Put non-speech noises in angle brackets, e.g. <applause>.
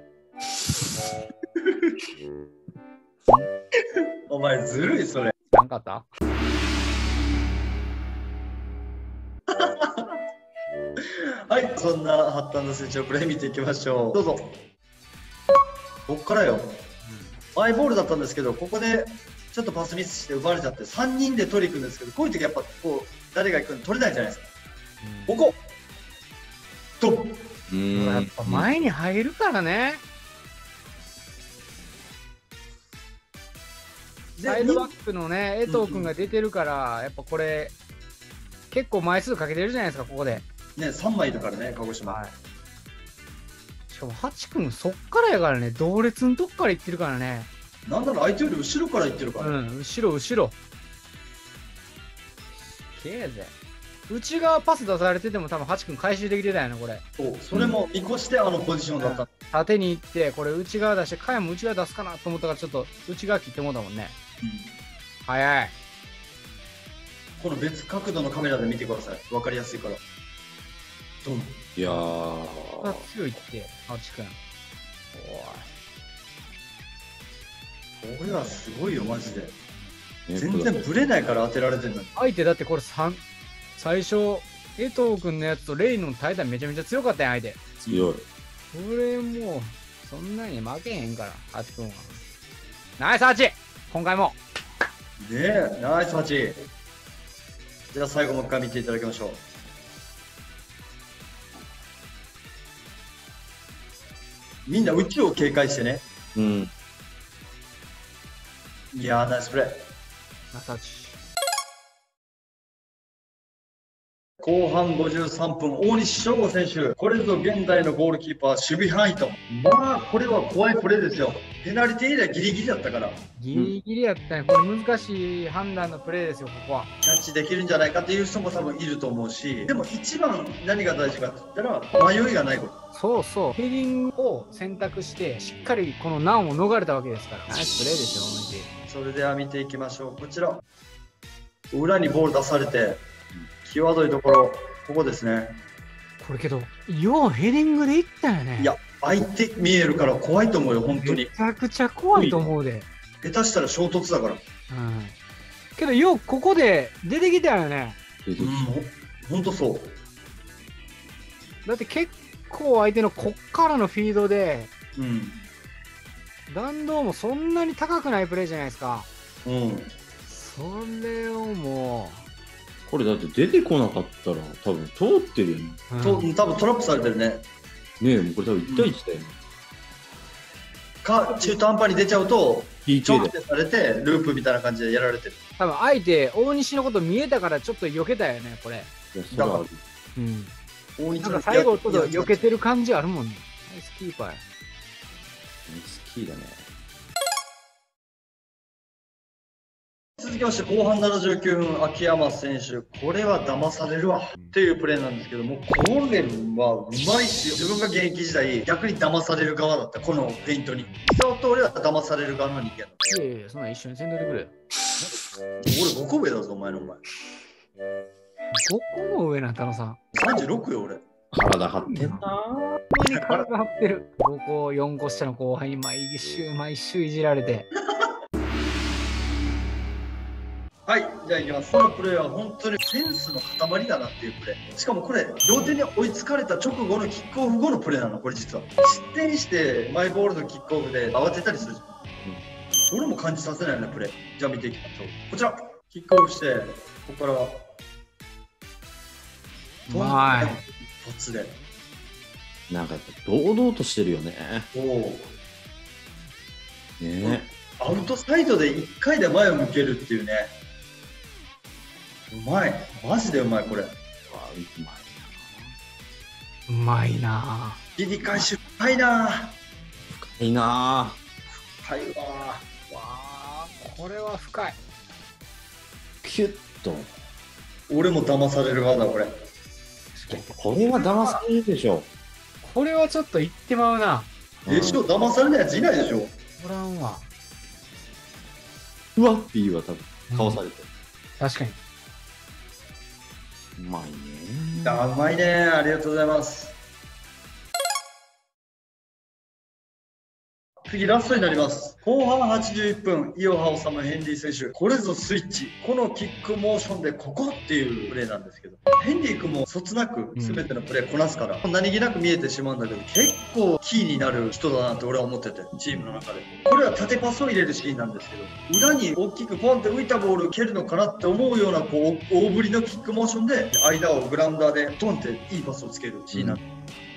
お前ずるいそれ。なんかった <laughs> はい、そんな八田の選手のプレー見ていきましょう。どうぞ。こっからよ。マイボールだったんですけど、ここでちょっとパスミスして奪われちゃって、3人で取りに行くんですけど、こういう時やっぱこう誰が行くの取れないじゃないですか。ここドンううんやっぱ前に入るからね。サイドバックのね、江藤君が出てるから、やっぱこれ、結構枚数かけてるじゃないですか、ここで。ね、3枚いるからね、鹿児島。はい。しかも、ハチ君、そっからやからね、同列のとこから行ってるからね。なんなら相手より後ろから行ってるから。うん、後ろ、後ろ。すげえぜ。内側パス出されてても多分ハチ君回収できてたよね、これ。そうそれも見越してあのポジションだった。縦に行って、これ内側出して、カヤも内側出すかなと思ったから、ちょっと内側切ってもうたもんね。早い。この別角度のカメラで見てください。わかりやすいから。ドン。いやー強いって、ハチ君。これはすごいよ、マジで。ね全然ブレないから当てられてるのに。相手だってこれ3、最初、江藤君のやつとレイノの対談めちゃめちゃ強かったやん、相手。強い。これもう、そんなに負けへんから、ハチ君は。ナイスハチ今回も。ねえ、ナイス8。じゃあ最後もう一回見ていただきましょう。みんな宇宙を警戒してね。うん。いやー、ナイスプレー。ナイスハチ。後半53分、大西翔吾選手、これぞ現代のゴールキーパー、守備範囲と。まあ、これは怖いプレーですよ。ペナルティーエリアギリギリだったから、ギリギリやったね。これ難しい判断のプレーですよ、ここは。キャッチできるんじゃないかっていう人も多分いると思うし、でも一番何が大事かって言ったら、迷いがないこと。そうそう。ヘディングを選択して、しっかりこの難を逃れたわけですから。ナイスプレーですよ。それでは見ていきましょう。こちら。裏にボール出されて、際どいところ、ここですね。これけど、ようヘディングでいったよね。いや、相手見えるから怖いと思うよ、本当めに。ちゃくちゃ怖いと思うで。下手したら衝突だから。うん。けど、ようここで出てきたよね。うん、本当そう。だって結構相手のこっからのフィードで、うん。弾道もそんなに高くないプレーじゃないですか。うん。それをもこれだって出てこなかったら多分通ってるよね。う、とうん多分トラップされてるね。ねえ、もうこれ多分1対1だよね。か、中途半端に出ちゃうと、ちょ PK で。んってされて、ループみたいな感じでやられてる。多分相手、大西のこと見えたからちょっと避けたよね、これ。いや、それはある。うん。大西なんか最後ちょっと避けてる感じあるもんね。ナイスキーパーイスキーだね。きまして、後半79分、秋山選手、これは騙されるわっていうプレーなんですけども、これはうまいっすよ。自分が現役時代、逆に騙される側だった、このフェイントに。相当俺は騙される側の人間だ。いやいや、そんなん一緒にせんといてくれよ。俺5個上だぞ、お前のお前。5個も上なん、田野さん。36よ、俺。体張ってんな。ほんまに体張ってる。5個、4個下の後輩に毎週、毎週いじられて。はい、じゃあいきます。このプレーは本当にセンスの塊だなっていうプレー。しかもこれ、同点に追いつかれた直後のキックオフ後のプレーなの、これ実は。失点してマイボールのキックオフで慌てたりするじゃん。それも感じさせないようなプレー。じゃあ見ていきましょう。こちら、キックオフして、ここから、うまい。突で。なんかやっぱ堂々としてるよね。おお。ねアウトサイドで1回で前を向けるっていうね。うまい。マジでうまい、これ。あうまうまいな切り返し深いない。いいな深いわぁ。わあ、これは深い。ぁ。キュッと。俺も騙される側だ、これ。これは騙されるでしょ。これはちょっと言ってまうな。でしょ、騙されないやついないでしょ？おらんわ。うわっていうわ、多分。顔されて。確かに。うまいね。あうまいね。ありがとうございます。次、ラストになります。後半81分、イオハオサム・ヘンリー選手。これぞスイッチ。このキックモーションでここっていうプレーなんですけど、ヘンリー君もそつなく全てのプレーこなすから、何気なく見えてしまうんだけど、結構キーになる人だなって俺は思ってて、チームの中で。これは縦パスを入れるシーンなんですけど、裏に大きくポンって浮いたボールを蹴るのかなって思うような、こう、大振りのキックモーションで、間をグラウンダーでトンっていいパスをつけるシーンなんで